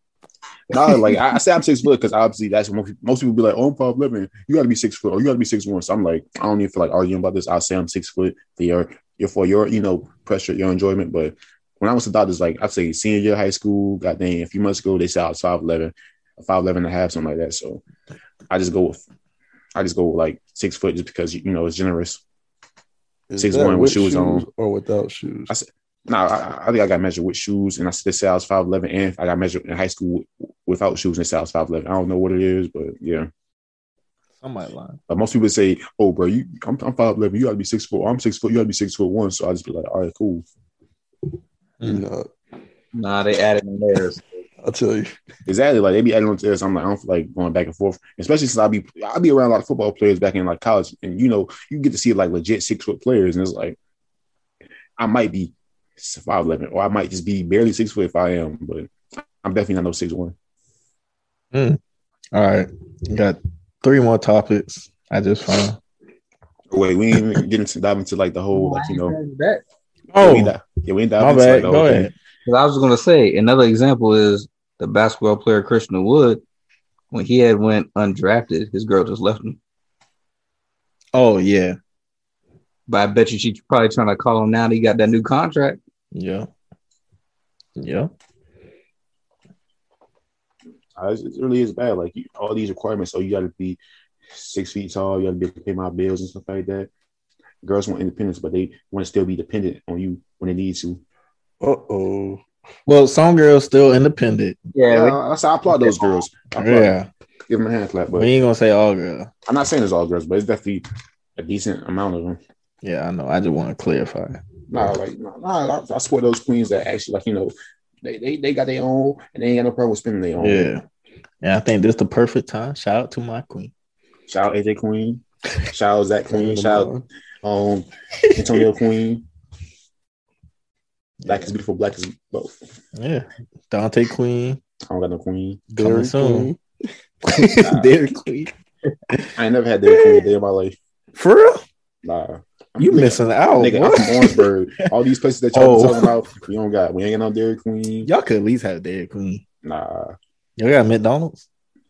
nah, like I, I say, I'm six foot because obviously that's what most, most people be like. Oh, I'm five eleven. You got to be six foot, or you got to be six one. So I'm like, I don't even feel like arguing about this. I will say I'm six foot for your, your for your, you know, pressure, your enjoyment. But when I was a doctor's, like I say, senior year of high school, goddamn, a few months ago, they said I was five eleven, five eleven and a half, something like that. So I just go with, I just go with like six foot just because you know it's generous. Is 6'1" that with shoes on. or without shoes? I s- Nah, I, I think I got measured with shoes, and I said they said I was five eleven, and I got measured in high school w- without shoes, and they said I was five eleven. I don't know what it is, but yeah. Somebody lying. Like most people say, "Oh, bro, you, I'm, I'm five eleven. You gotta be six foot. I'm six foot. You gotta be six foot one." So I just be like, "All right, cool." You know, Nah, they added in theirs. I'll tell you. Exactly. Like they be adding on to this. I'm like, I don't feel like going back and forth, especially since I be I be around a lot of football players back in like college, and you know you get to see like legit six foot players, and it's like I might be five eleven, or I might just be barely six foot if I am, but I'm definitely not no six one. All right. Got three more topics. I just found. Wait, we ain't even get into dive into like the whole Oh, like you know. that. yeah, we ain't di- yeah, we ain't dive my into bad. like the Go whole ahead. thing. Because I was gonna say another example is the basketball player Christian Wood. When he had went undrafted, his girl just left him. Oh yeah. But I bet you she's probably trying to call him now that he got that new contract. Yeah. Yeah. Uh, it's- It really is bad. Like you, all these requirements. Oh, you got to be six feet tall. You got to be able to pay my bills and stuff like that. Girls want independence, but they want to still be dependent on you when they need to. Uh oh. Well, some girls still independent. Yeah, Yeah, I, I applaud those girls. I applaud, Yeah, give them a hand clap. we But ain't gonna say all girls. I'm not saying it's all girls, but it's definitely a decent amount of them. Yeah, I know. I just want to clarify. Nah, like nah, nah, I, I swear those queens that actually like you know they they, they got their own and they ain't got no problem spending their own. Yeah, and I think this the perfect time. Shout out to my queen. Shout out AJ Queen. Shout out Zach Queen. Shout out um, Antonio Queen. Black is beautiful. Black is both. Yeah, Dante Queen I don't got no queen. coming Dairy soon. Queen. Dairy Queen I ain't never had that queen a day in my life. for real? Nah. I'm You nigga, missing out? Nigga, I'm from boy. Orangeburg. All these places that y'all Oh. been talking about, we don't got. We ain't got no Dairy Queen. Y'all could at least have Dairy Queen. Nah. Y'all got McDonald's.